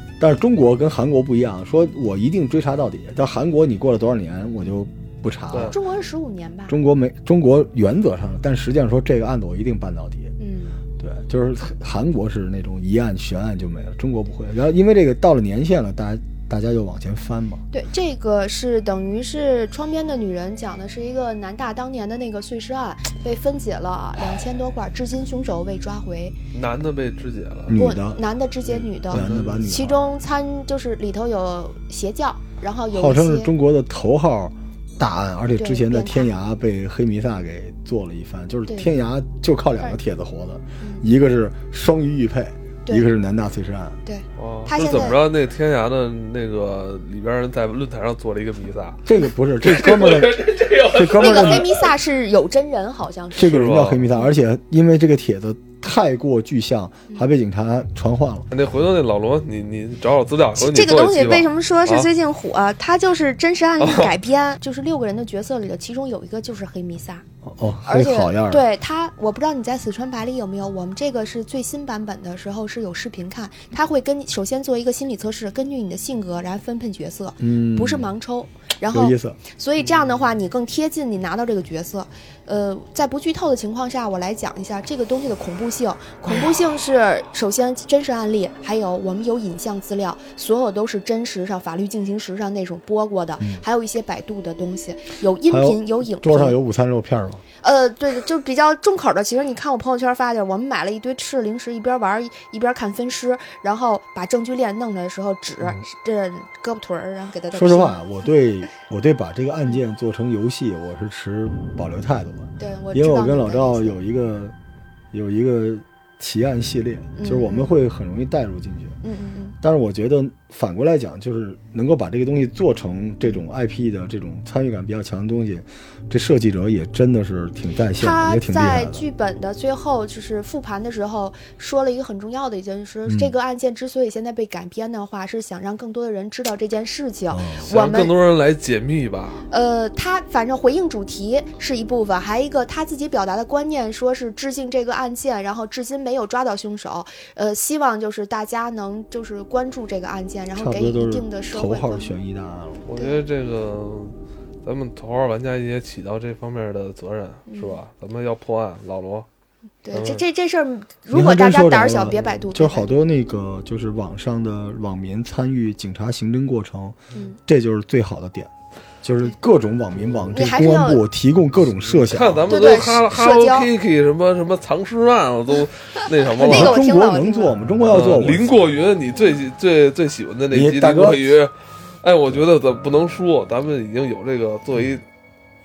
但是中国跟韩国不一样，说我一定追查到底。到韩国你过了多少年，我就不查了对。中国是十五年吧？中国没中国原则上，但实际上说这个案子我一定办到底。嗯，对，就是韩国是那种一案悬案就没了，中国不会。然后因为这个到了年限了，大家大家就往前翻嘛。对，这个是等于是《窗边的女人》，讲的是一个南大当年的那个碎尸案，被分解了啊两千多块，至今凶手未抓回，男的被肢解了，女不的，男的肢解女的，男的把女的，其中参就是里头有邪教，然后有一号称是些中国的头号大案，而且对之前在变态天涯被黑弥撒给做了一番，就是对嗯天涯就靠两个帖子活的，一个是双鱼玉佩，对一个是南大碎尸案。对。哦，他那现怎么在着？那天涯的那个里边人在论坛上做了一个弥撒，这个不是这哥们儿的，这哥们那儿的个黑弥撒是有真人，好像是。这个人叫黑弥撒，是吧而且因为这个帖子太过具象，还被警察传唤了。那回头那老罗，你你找找资料，回头你这个做一东西期吧为什么说是啊哦最近火、它就是真实案例改编，就是六个人的角色里的，其中有一个就是黑弥撒，哦，而且嘿好样儿！对他，我不知道你在四川白里有没有，我们这个是最新版本的时候是有视频看，他会跟你首先做一个心理测试，根据你的性格然后分配角色，嗯，不是盲抽。然后有意思。所以这样的话，你更贴近你拿到这个角色。呃，在不剧透的情况下，我来讲一下这个东西的恐怖性。恐怖性是首先真实案例，还有我们有影像资料，所有都是真实上法律进行时上那种播过的，还有一些百度的东西，有嗯音还有频，有影桌上频。有午餐肉片儿吗？吗？呃，对，就比较重口的。其实你看我朋友圈发的，我们买了一堆吃的零食，一边玩儿一一边看分尸，然后把证据链弄来的时候指这胳膊腿儿，然后给他。嗯说实话，，啊我对我对把这个案件做成游戏，我是持保留态度的。对，我因为知道我跟你老的意赵思有一个有一个奇案系列，就是我们会很容易带入进去。嗯嗯嗯，但是我觉得反过来讲，就是能够把这个东西做成这种 IP 的这种参与感比较强的东西，这设计者也真的是挺在线的，他也挺厉害在的。嗯剧本的最后就是复盘的时候说了一个很重要的一件事，嗯这个案件之所以现在被改编的话，是想让更多的人知道这件事情。哦我想让们更多人来解密吧。呃，他反正回应主题是一部分，还一个他自己表达的观念，说是致敬这个案件，然后至今没有抓到凶手。呃，希望就是大家能就是关注这个案件，然差后不给予多一都定的是社头会号关注悬疑大案了。我觉得这个咱们头号玩家也起到这方面的责任，嗯是吧？咱们要破案，老罗，对，嗯这这这事儿，如您果还大真家说胆儿着小，了别百度。就是别百好度，多那个就是网上的网民参与警察刑侦过程，嗯这就是最好的点，就是各种网民往这你还是公安要部提供各种设想。看咱们都对对哈社哈喽社交 Kitty 什么什么藏尸案了，都那什么 那了。个我中听国了我能听做了我们中国要做。嗯林过云，你最最最喜欢的那你集大林哥过云，哎，我觉得咱不能说，咱们已经有这个作为